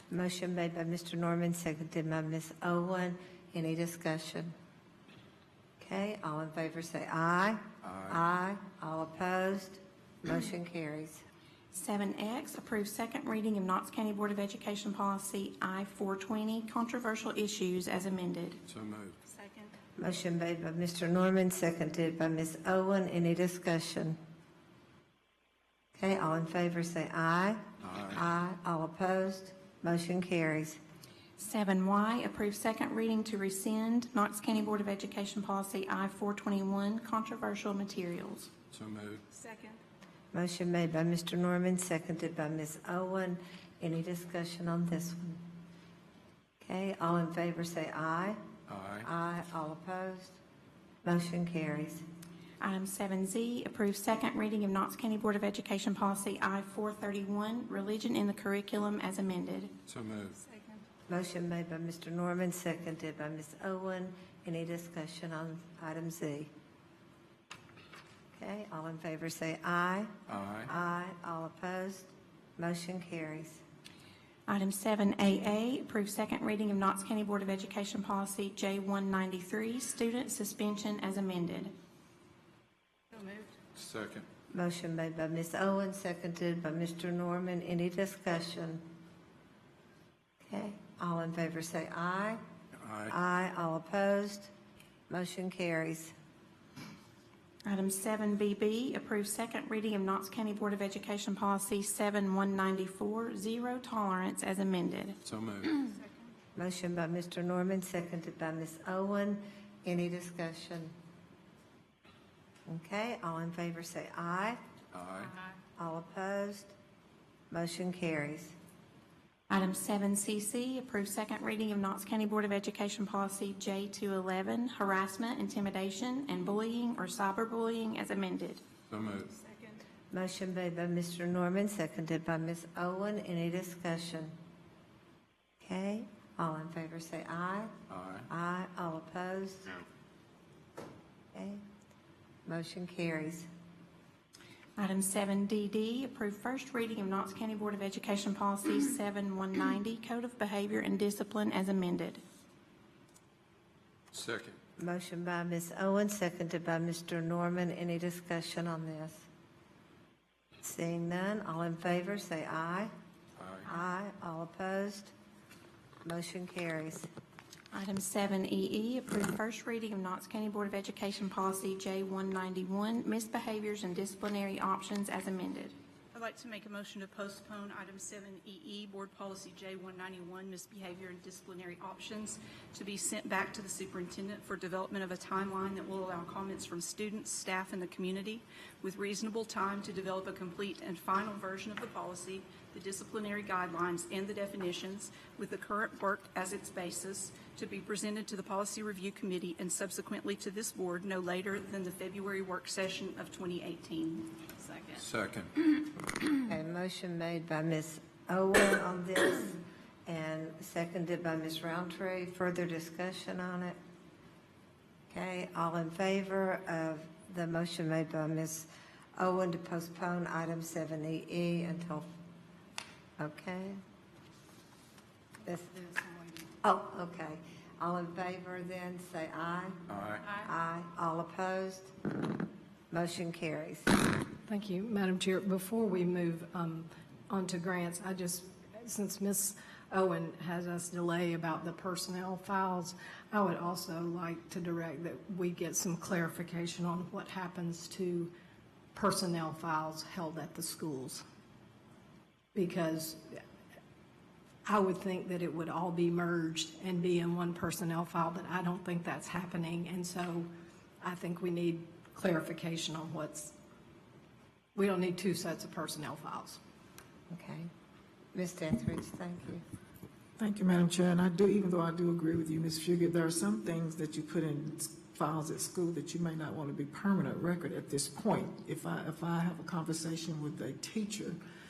Motion made by Mr. Norman, seconded by Ms. Owen. Any discussion? Okay, all in favor say aye. Aye. All opposed, motion carries. 7X, approve second reading of Knox County Board of Education Policy I-420, controversial issues as amended. So moved. Second. Motion made by Mr. Norman, seconded by Ms. Owen. Any discussion? Okay, all in favor say aye. Aye. All opposed, motion carries. 7Y, approve second reading to rescind Knox County Board of Education Policy I-421, controversial materials. So moved. Second. Motion made by Mr. Norman, seconded by Ms. Owen. Any discussion on this one? Okay, all in favor say aye. Aye. Aye. All opposed? Motion carries. Item 7Z, approve second reading of Knox County Board of Education Policy I-431, religion in the curriculum as amended. So moved. Second. Motion made by Mr. Norman, seconded by Ms. Owen. Any discussion on item Z? Okay, all in favor say aye. Aye. Aye. All opposed? Motion carries. Item 7AA, approve second reading of Knox County Board of Education Policy J193, student suspension as amended. So moved. Second. Motion made by Ms. Owen, seconded by Mr. Norman. Any discussion? Okay, all in favor say aye. Aye. Aye. All opposed? Motion carries. Item 7BB, approve second reading of Knox County Board of Education Policy 7194, zero tolerance as amended. So moved. Motion by Mr. Norman, seconded by Ms. Owen. Any discussion? Okay, all in favor say aye. Aye. All opposed? Motion carries. Item 7CC, approve second reading of Knox County Board of Education Policy J211, harassment, intimidation, and bullying or cyberbullying as amended. So moved. Second. Motion made by Mr. Norman, seconded by Ms. Owen. Any discussion? Okay, all in favor say aye. Aye. Aye. All opposed? Okay, motion carries. Item 7DD, approve first reading of Knox County Board of Education Policy 7190, code of behavior and discipline as amended. Second. Motion by Ms. Owen, seconded by Mr. Norman. Any discussion on this? Seeing none, all in favor, say aye. Aye. Aye. All opposed? Motion carries. Item 7EE, approve first reading of Knox County Board of Education Policy J191, misbehaviors and disciplinary options as amended. I'd like to make a motion to postpone item 7EE, Board Policy J191, Misbehavior and Disciplinary Options, to be sent back to the superintendent for development of a timeline that will allow comments from students, staff, and the community with reasonable time to develop a complete and final version of the policy, the disciplinary guidelines, and the definitions with the current work as its basis to be presented to the Policy Review Committee and subsequently to this board no later than the February work session of 2018. Second. Second. Okay, motion made by Ms. Owen on this and seconded by Ms. Roundtree. Further discussion on it? Okay, all in favor of the motion made by Ms. Owen to postpone item 7EE until, okay? This, oh, okay. All in favor then, say aye. Aye. Aye. All opposed? Motion carries. Thank you, Madam Chair. Before we move um, on to grants, I just, since Ms. Owen has us delay about the personnel files, I would also like to direct that we get some clarification on what happens to personnel files held at the schools. Because I would think that it would all be merged and be in one personnel file, but I don't think that's happening. And so I think we need clarification on what's we don't need two sets of personnel files. Okay. Ms. Etheridge, thank you. Thank you, Madam Chair, and I do, even though I do agree with you, Ms. Fugit, there are some things that you put in s- files at school that you may not want to be permanent record at this point. If I, if I have a conversation with a teacher